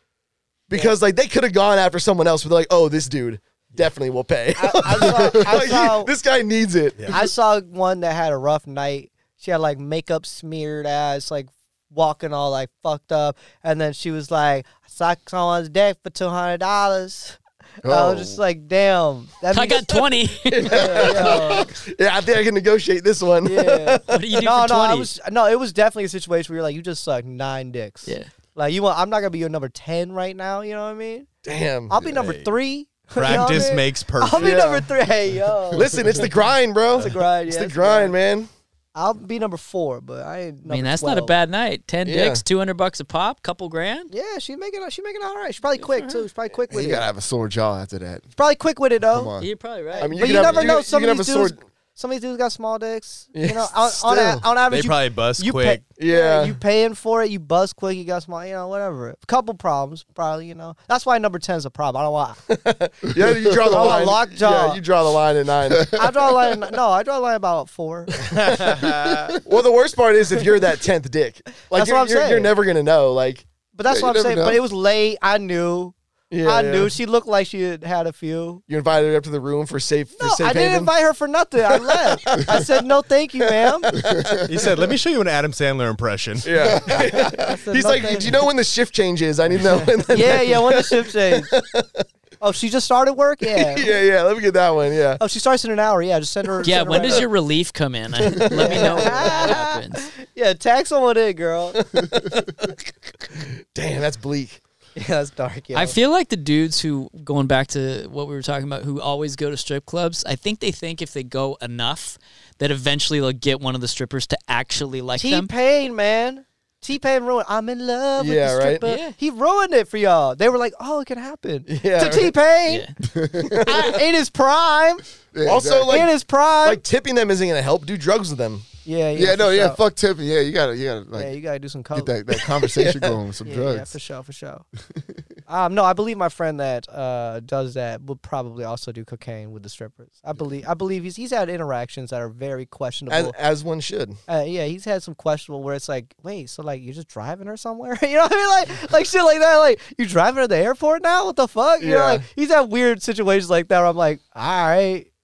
because like they could have gone after someone else, but they're like, oh, this dude definitely will pay. I, I saw, I Like, saw, this guy needs it. I saw one that had a rough night. She had like makeup smeared ass, like walking all like fucked up, and then she was like, "I sucked someone's dick for two hundred dollars." I Oh. was just like, "Damn, that I means- got twenty. yeah, Yeah, I think I can negotiate this one. yeah, yeah. what do you do no, for no, I twenty? was no. It was definitely a situation where you're like, you just sucked nine dicks. Yeah. Like you want, I'm not gonna be your number ten right now. You know what I mean? Damn. I'll be number three. You know what I Practice mean? makes I'll perfect. be Yeah. number three. Hey yo, Listen, it's the grind, bro. It's the grind, It's yeah, the it's the grind. grind, man. I'll be number four, but I ain't. I mean, number that's not a 12. bad night. Ten Yeah. dicks, two hundred bucks a pop, couple grand. Yeah, she making she making all right. She's probably quick too. She's probably quick with You it. gotta have a sore jaw after that. She's probably quick with it though. Come on. You're probably right. I mean, you but you can have- never you know. can- Some you of can these have a dudes, sword- some of these dudes got small dicks. you Yeah, know, on on, a, still. on They average, you, probably bust you quick. Pay, Yeah. you paying for it. You buzz quick. You got small. You know, whatever. couple problems, probably. You know, that's why number ten is a problem. I don't want. Yeah, you draw the Oh, a line. lock jaw. Yeah, you draw the line at nine. I draw a line. No, I draw a line about four. well, the worst part is if you're that tenth dick. Like That's you're, what I'm you're, saying. you're never gonna know. Like But that's Yeah, what you I'm never saying. know. But it was late. I knew. yeah, I yeah. knew. She looked like she had had a few. You invited her up to the room for safe for No, safe I didn't haven. invite her for nothing. I left. I said no, thank you, ma'am. He said, "Let me show you an Adam Sandler impression." yeah, I said, he's "No, like, thank do you know when the shift change is? I need to know. When the, yeah, yeah. When the shift change? Oh, she just started work. Yeah. yeah, yeah. Let me get that one. Yeah, Oh, she starts in an hour. Yeah, just send her. yeah, send her when right does up. your relief come in? Let me know when that happens. Yeah, tag someone in, girl. yeah, damn, that's bleak. that's dark. Yeah. I feel like the dudes who going back to what we were talking about, who always go to strip clubs. I think they think if they go enough, that eventually they'll get one of the strippers to actually like T them. Pain, man. T Pain ruined. I'm in love Yeah, with the right? stripper. Yeah. He ruined it for y'all. They were like, "Oh, it can happen." Yeah, to right. T Pain, Yeah. I- in his prime, Yeah, Also, exactly. Like- in his prime. Like tipping them isn't gonna help. Do drugs with them. yeah, yeah, yeah, no, for yeah, sure. fuck tipping. Yeah, you gotta, you gotta like yeah, you gotta do some color. get that, that conversation going with some yeah, drugs. yeah, for sure, for sure. um, no, I believe my friend that uh, does that would probably also do cocaine with the strippers. I believe, I believe he's he's had interactions that are very As, questionable. as one should. uh, yeah, he's had some questionable where it's like, wait, so like you're just driving her somewhere? you know what I mean? Like like shit like that. Like you driving her to the airport now? What the fuck? You know, Yeah. like he's had weird situations like that. where I'm like, all right, at